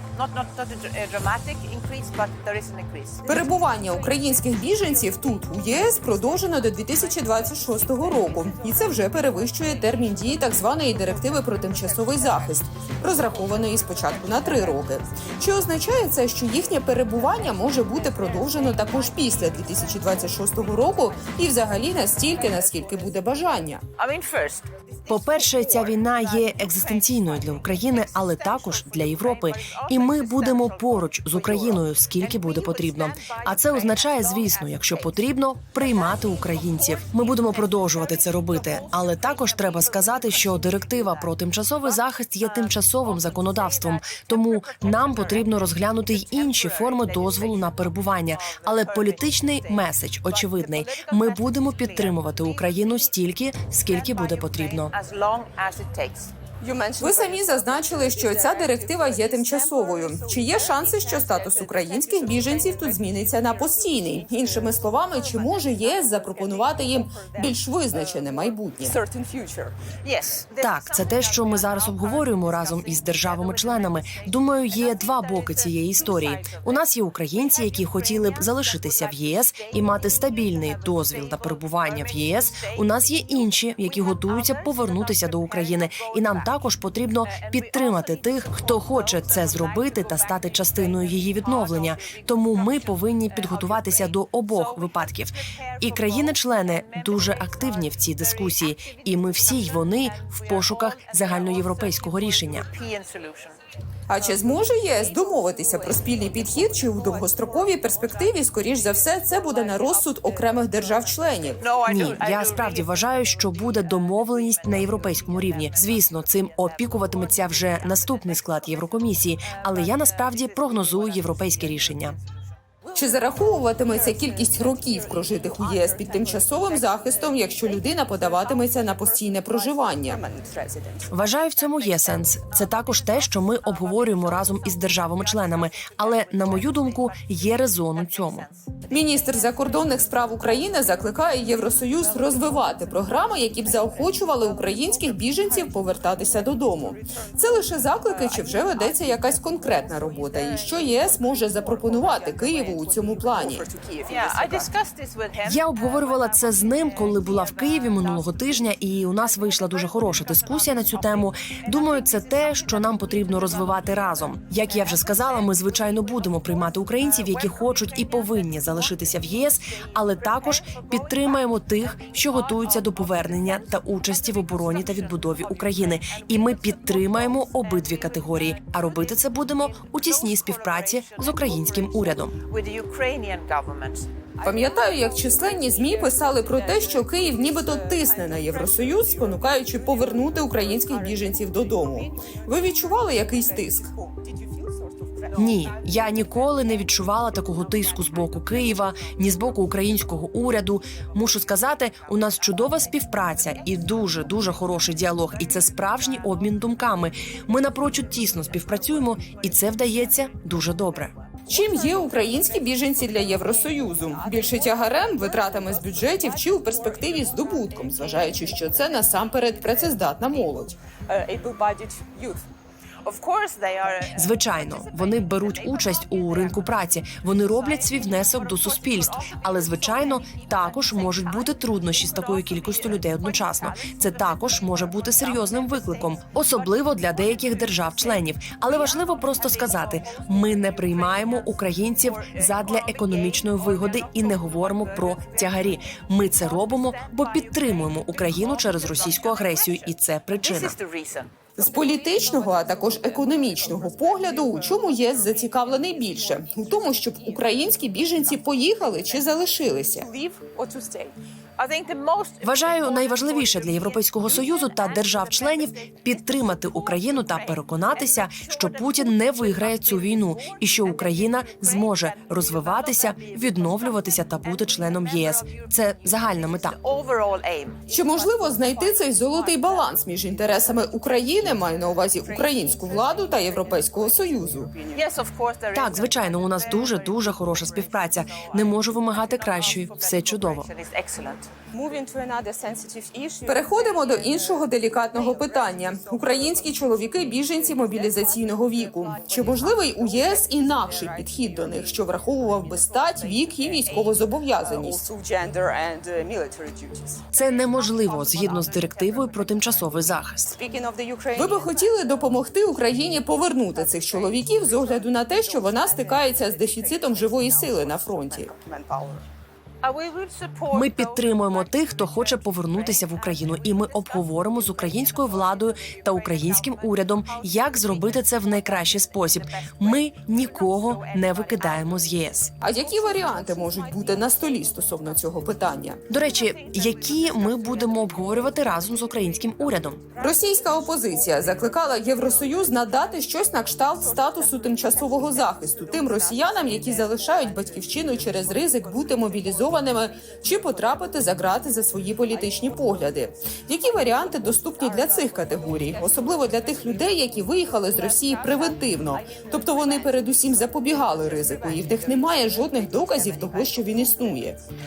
Not, not, not a dramatic increase, but there is an increase. Перебування українських біженців тут у єС продовжено до 2026 року, і це вже перевищує термін дії так званої директиви про тимчасовий захист, розрахованої спочатку на три роки. Чи означає це, що їхнє перебування може бути продовжено також після 2026 року, і взагалі настільки, наскільки буде бажання? I mean, first, По-перше, ця війна є екзистенційною для України, але також для Європи. І ми будемо поруч з Україною, скільки буде потрібно. А це означає, звісно, якщо потрібно, приймати українців. Ми будемо продовжувати це робити. Але також треба сказати, що директива про тимчасовий захист є тимчасовим законодавством, тому нам потрібно розглянути й інші форми дозволу на перебування. Але політичний меседж очевидний: ми будемо підтримувати Україну стільки, скільки буде потрібно. As long as it takes. Ви самі зазначили, що ця директива є тимчасовою. Чи є шанси, що статус українських біженців тут зміниться на постійний? Іншими словами, чи може ЄС запропонувати їм більш визначене майбутнє? Так, це те, що ми зараз обговорюємо разом із державами-членами. Думаю, є два боки цієї історії. У нас є українці, які хотіли б залишитися в єС і мати стабільний дозвіл на перебування в єС. У нас є інші, які готуються повернутися до України, і нам також потрібно підтримати тих, хто хоче це зробити та стати частиною її відновлення. Тому ми повинні підготуватися до обох випадків. І країни-члени дуже активні в цій дискусії, і ми всі й вони в пошуках загальноєвропейського рішення. А чи зможе ЄС домовитися про спільний підхід, чи у довгостроковій перспективі, скоріш за все, це буде на розсуд окремих держав-членів? Ні, я справді вважаю, що буде домовленість на європейському рівні. Звісно, цим опікуватиметься вже наступний склад Єврокомісії, але я насправді прогнозую європейське рішення. Чи зараховуватиметься кількість років прожитих у єС під тимчасовим захистом, якщо людина подаватиметься на постійне проживання? Вважаю, в цьому є сенс. Це також те, що ми обговорюємо разом із державами-членами. Але на мою думку, є резон у цьому. Міністр закордонних справ України закликає Євросоюз розвивати програми, які б заохочували українських біженців повертатися додому. Це лише заклики, чи вже ведеться якась конкретна робота, і що ЄС може запропонувати Києву у цьому плані? Я обговорювала це з ним, коли була в Києві минулого тижня, і у нас вийшла дуже хороша дискусія на цю тему. Думаю, це те, що нам потрібно розвивати разом. Як я вже сказала, ми звичайно будемо приймати українців, які хочуть і повинні залишитися в ЄС, але також підтримаємо тих, що готуються до повернення та участі в обороні та відбудові України. І ми підтримаємо обидві категорії. А робити це будемо у тісній співпраці з українським урядом. Пам'ятаю, як численні змі писали про те, що Київ нібито тисне на Євросоюз, спонукаючи повернути українських біженців додому. Ви відчували якийсь тиск? Ні, я ніколи не відчувала такого тиску з боку Києва, ні з боку українського уряду. Мушу сказати, у нас чудова співпраця і дуже дуже хороший діалог. І це справжній обмін думками. Ми напрочуд тісно співпрацюємо, і це вдається дуже добре. Чим є українські біженці для Євросоюзу? Більше тягарем, витратами з бюджетів чи у перспективі здобутком, зважаючи, що це насамперед працездатна молодь. Звичайно, вони беруть участь у ринку праці, вони роблять свій внесок до суспільств. Але звичайно, також можуть бути труднощі з такою кількістю людей одночасно. Це також може бути серйозним викликом, особливо для деяких держав-членів. Але важливо просто сказати: ми не приймаємо українців задля економічної вигоди і не говоримо про тягарі. Ми це робимо, бо підтримуємо Україну через російську агресію, і це причина. З політичного, а також економічного погляду, у чому ЄС зацікавлений більше у тому, щоб українські біженці поїхали чи залишилися. Вважаю, найважливіше для європейського союзу та держав-членів підтримати Україну та переконатися, що Путін не виграє цю війну і що Україна зможе розвиватися, відновлюватися та бути членом єС. Це загальна мета. Чи можливо знайти цей золотий баланс між інтересами України, маю на увазі українську владу та Європейського союзу? Так, звичайно, у нас дуже дуже хороша співпраця. Не можу вимагати кращої. Все чудово. Переходимо до іншого делікатного питання: українські чоловіки біженці мобілізаційного віку. Чи можливий у ЄС інакший підхід до них, що враховував би стать, вік і військову зобов'язаність? uh. Це неможливо згідно з директивою про тимчасовий захист. Ви би хотіли допомогти Україні повернути цих чоловіків з огляду на те, що вона стикається з дефіцитом живої сили на фронті. Ми підтримуємо тих, хто хоче повернутися в Україну, і ми обговоримо з українською владою та українським урядом, як зробити це в найкращий спосіб. Ми нікого не викидаємо з ЄС. А які варіанти можуть бути на столі стосовно цього питання? До речі, які ми будемо обговорювати разом з українським урядом. Російська опозиція закликала Євросоюз надати щось на кшталт статусу тимчасового захисту тим росіянам, які залишають батьківщину через ризик бути мобілізованими чи потрапити за грати за свої політичні погляди. Які варіанти доступні для цих категорій, особливо для тих людей, які виїхали з Росії превентивно, тобто вони передусім запобігали ризику, і в них немає жодних доказів того, що він існує.